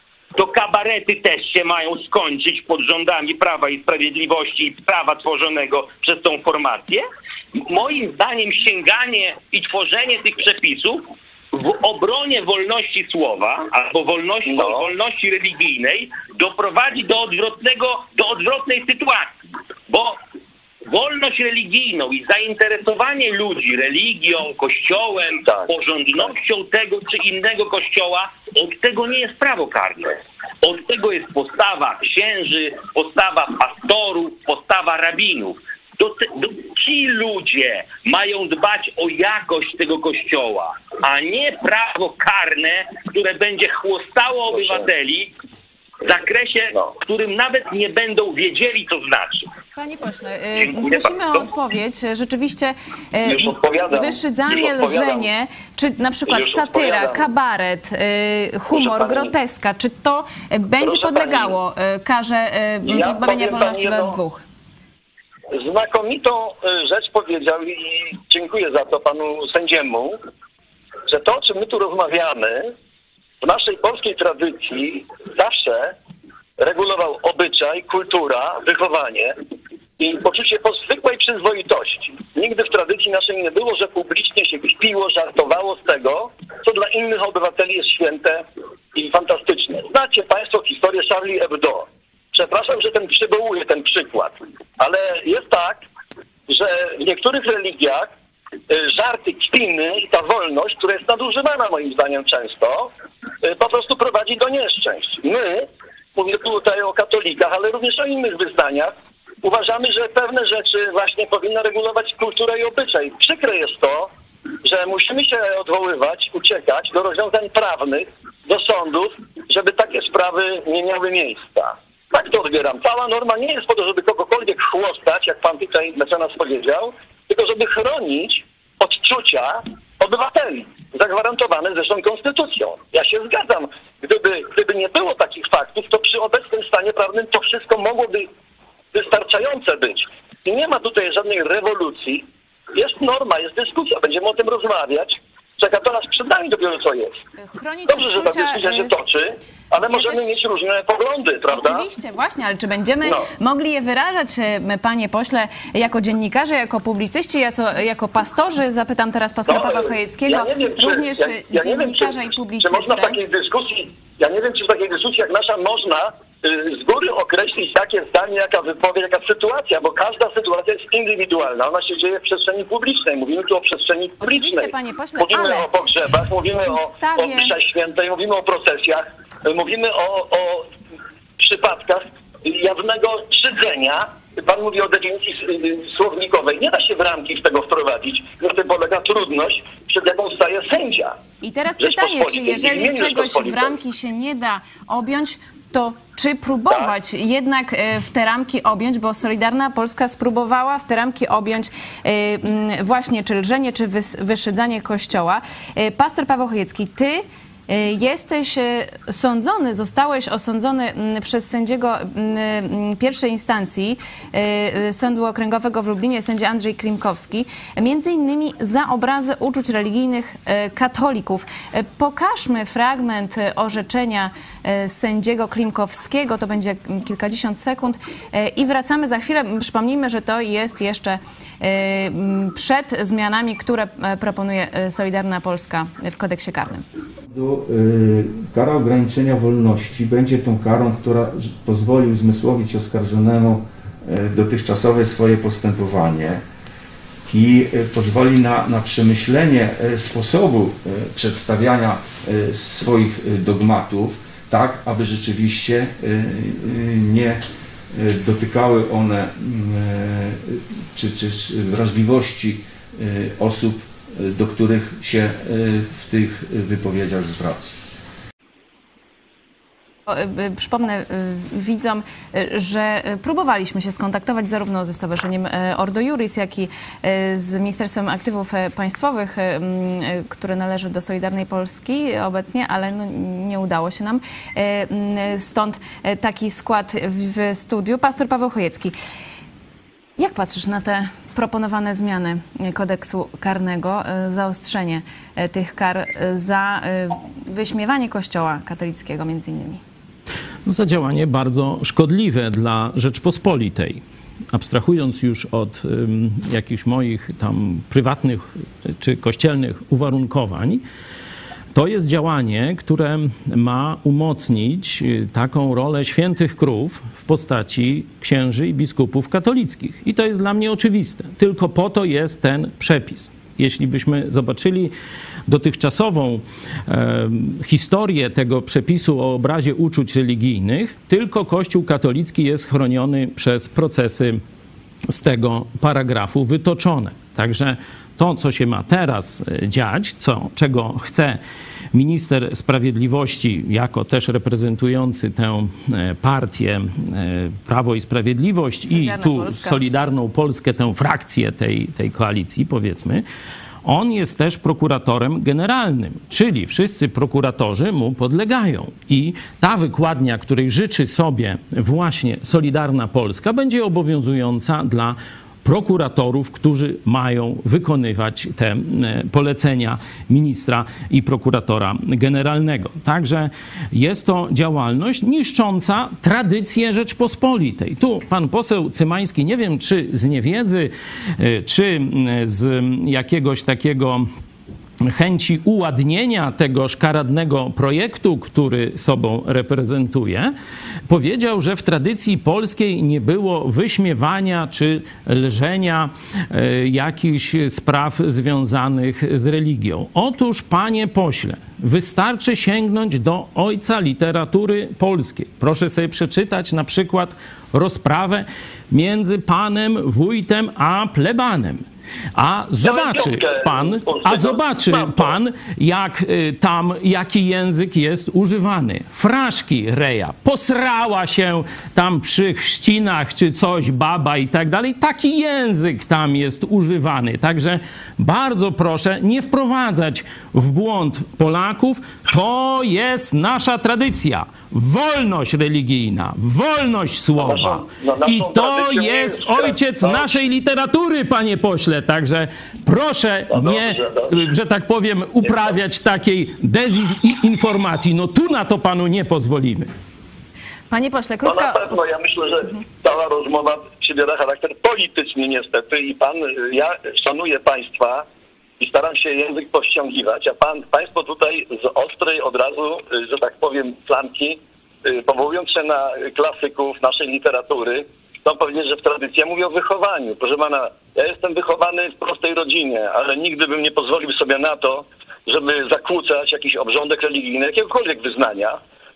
to kabarety też się mają skończyć pod rządami Prawa i Sprawiedliwości i prawa tworzonego przez tą formację. Moim zdaniem sięganie i tworzenie tych przepisów w obronie wolności słowa albo wolności, No. wolności religijnej doprowadzi do odwrotnego, do odwrotnej sytuacji. Bo wolność religijną i zainteresowanie ludzi religią, kościołem, Tak. porządnością tego czy innego kościoła, od tego nie jest prawo karne. Od tego jest postawa księży, postawa pastorów, postawa rabinów. To te, ci ludzie mają dbać o jakość tego kościoła, a nie prawo karne, które będzie chłostało obywateli w zakresie, No. w którym nawet nie będą wiedzieli, co znaczy. Panie pośle, y, Dziękuję prosimy o odpowiedź. Rzeczywiście y, Już odpowiadam. lżenie, czy na przykład Już satyra, kabaret, y, humor, groteska, czy to będzie Proszę podlegało y, karze Ja pozbawienia wolności jedno. dwóch? Znakomitą y, rzecz powiedział i dziękuję za to panu sędziemu, że to, o czym my tu rozmawiamy, w naszej polskiej tradycji zawsze regulował obyczaj, kultura, wychowanie i poczucie zwykłej przyzwoitości. Nigdy w tradycji naszej nie było, że publicznie się kpiło, żartowało z tego, co dla innych obywateli jest święte i fantastyczne. Znacie państwo historię Charlie Hebdo. Przepraszam, że ten przywołuję ten przykład, ale jest tak, że w niektórych religiach y, żarty, kpiny i ta wolność, która jest nadużywana moim zdaniem często, y, po prostu prowadzi do nieszczęść. My, mówię tutaj o katolikach, ale również o innych wyznaniach, uważamy, że pewne rzeczy właśnie powinna regulować kultura i obyczaj. Przykre jest to, że musimy się odwoływać, uciekać do rozwiązań prawnych, do sądów, żeby takie sprawy nie miały miejsca. Tak to odbieram. Cała norma nie jest po to, żeby kogokolwiek chłostać, jak pan tutaj mecenas powiedział, tylko żeby chronić odczucia obywateli, zagwarantowane zresztą konstytucją. Ja się zgadzam. Gdyby, gdyby nie było takich faktów, to przy obecnym stanie prawnym to wszystko mogłoby wystarczające być. I nie ma tutaj żadnej rewolucji. Jest norma, jest dyskusja, będziemy o tym rozmawiać. Czeka to nas przed nami dopiero co jest. Chronić Dobrze, że ta dyskusja się y, toczy, ale ja możemy też- mieć różne poglądy, prawda? Oczywiście, właśnie, ale czy będziemy No. mogli je wyrażać, e, panie pośle, jako dziennikarze, jako publicyści, jako, jako pastorzy? Zapytam teraz pastora No, Pawła Chojeckiego, ja wiem, czy- również ja, e, ja nie wiem, czy, dziennikarza i czy publicystę. można w takiej dyskusji, ja nie wiem, czy w takiej dyskusji jak nasza można y, z góry określić takie zdanie, jaka wypowiedź, jaka sytuacja, bo każda sytuacja jest indywidualna. Ona się dzieje w przestrzeni publicznej. Mówimy tu o przestrzeni publicznej. panie pośle, mówimy ale o pogrzebach, mówimy o, o ustawie- mszy świętej, mówimy o procesjach, y, mówimy o, o przypadkach jawnego szydzenia. Pan mówi o definicji y, y, słownikowej. Nie da się w ramki tego wprowadzić. Na tym polega trudność, przed jaką staje sędzia. I teraz pytanie, czy jeżeli czegoś w ramki się nie da objąć, to czy próbować Tak. jednak e, w te ramki objąć, bo Solidarna Polska spróbowała w te ramki objąć e, właśnie czy lżenie, czy wys- wyszydzanie Kościoła. E, Pastor Paweł Chojecki, ty jesteś e, sądzony, zostałeś osądzony mm, przez sędziego mm, mm, pierwszej instancji e, Sądu Okręgowego w Lublinie, sędzia Andrzej Klimkowski, między innymi za obrazy uczuć religijnych e, katolików. E, Pokażmy fragment e, orzeczenia e, sędziego Klimkowskiego, to będzie kilkadziesiąt sekund e, i wracamy za chwilę. Przypomnijmy, że to jest jeszcze e, przed zmianami, które e, proponuje e, Solidarna Polska w kodeksie karnym. Y, kara ograniczenia wolności. Będzie tą karą, która pozwoli uzmysłowić oskarżonemu y, dotychczasowe swoje postępowanie i y, pozwoli na, na przemyślenie sposobu przedstawiania swoich dogmatów, tak aby rzeczywiście nie dotykały one czy, czy wrażliwości osób, do których się y, w tych wypowiedziach zwraca. Y, y, Przypomnę y, widzom, y, że y, próbowaliśmy się skontaktować zarówno ze Stowarzyszeniem y, Ordo Juris, jak i y, z Ministerstwem Aktywów y, Państwowych, y, y, które należy do Solidarnej Polski obecnie, ale no, nie udało się nam. Y, Stąd y, taki skład w studiu. Pastor Paweł Chojecki. Jak patrzysz na te proponowane zmiany kodeksu karnego, e, zaostrzenie e, tych kar e, za wyśmiewanie Kościoła katolickiego między innymi? Za działanie bardzo szkodliwe dla Rzeczpospolitej. Abstrahując już od ym, jakichś moich tam prywatnych czy kościelnych uwarunkowań, to jest działanie, które ma umocnić y, taką rolę świętych krów w postaci księży i biskupów katolickich. I to jest dla mnie oczywiste. Tylko po to jest ten przepis. Jeśli byśmy zobaczyli dotychczasową e, historię tego przepisu o obrazie uczuć religijnych, tylko Kościół katolicki jest chroniony przez procesy z tego paragrafu wytoczone. Także to, co się ma teraz e, dziać, co, czego chce minister sprawiedliwości, jako też reprezentujący tę e, partię e, Prawo i Sprawiedliwość i tu. Solidarną Polskę, tę frakcję tej, tej koalicji, powiedzmy, on jest też prokuratorem generalnym, czyli wszyscy prokuratorzy mu podlegają. I ta wykładnia, której życzy sobie właśnie Solidarna Polska, będzie obowiązująca dla prokuratorów, którzy mają wykonywać te e, polecenia ministra i prokuratora generalnego. Także jest to działalność niszcząca tradycję Rzeczpospolitej. Tu pan poseł Cymański, nie wiem czy z niewiedzy, e, czy z jakiegoś takiego chęci uładnienia tego szkaradnego projektu, który sobą reprezentuje, powiedział, że w tradycji polskiej nie było wyśmiewania czy lżenia e, jakichś spraw związanych z religią. Otóż, panie pośle, wystarczy sięgnąć do ojca literatury polskiej. Proszę sobie przeczytać na przykład rozprawę między panem wójtem a plebanem. A zobaczy piątkę, pan, a zobaczy pan, jak y, tam, jaki język jest używany. Fraszki Reja posrała się tam przy chrzcinach czy coś, baba i tak dalej. Taki język tam jest używany. Także bardzo proszę nie wprowadzać w błąd Polaków. To jest nasza tradycja. Wolność religijna, wolność słowa. naszą I to jest ojciec naszej literatury, panie pośle. Także proszę No dobrze, nie, dobrze. że tak powiem, uprawiać takiej dezinformacji. No tu na to panu nie pozwolimy. Panie pośle, No na krótka... pewno, ja myślę, że cała rozmowa przybiera charakter polityczny niestety i pan, ja szanuję państwa i staram się język powściągiwać, a pan, państwo tutaj z ostrej od razu, y, że tak powiem, flanki, y, powołując się na klasyków naszej literatury, chcą powiedzieć, że w tradycji, ja mówię o wychowaniu. Proszę pana, ja jestem wychowany w prostej rodzinie, ale nigdy bym nie pozwolił sobie na to, żeby zakłócać jakiś obrządek religijny, jakiegokolwiek wyznania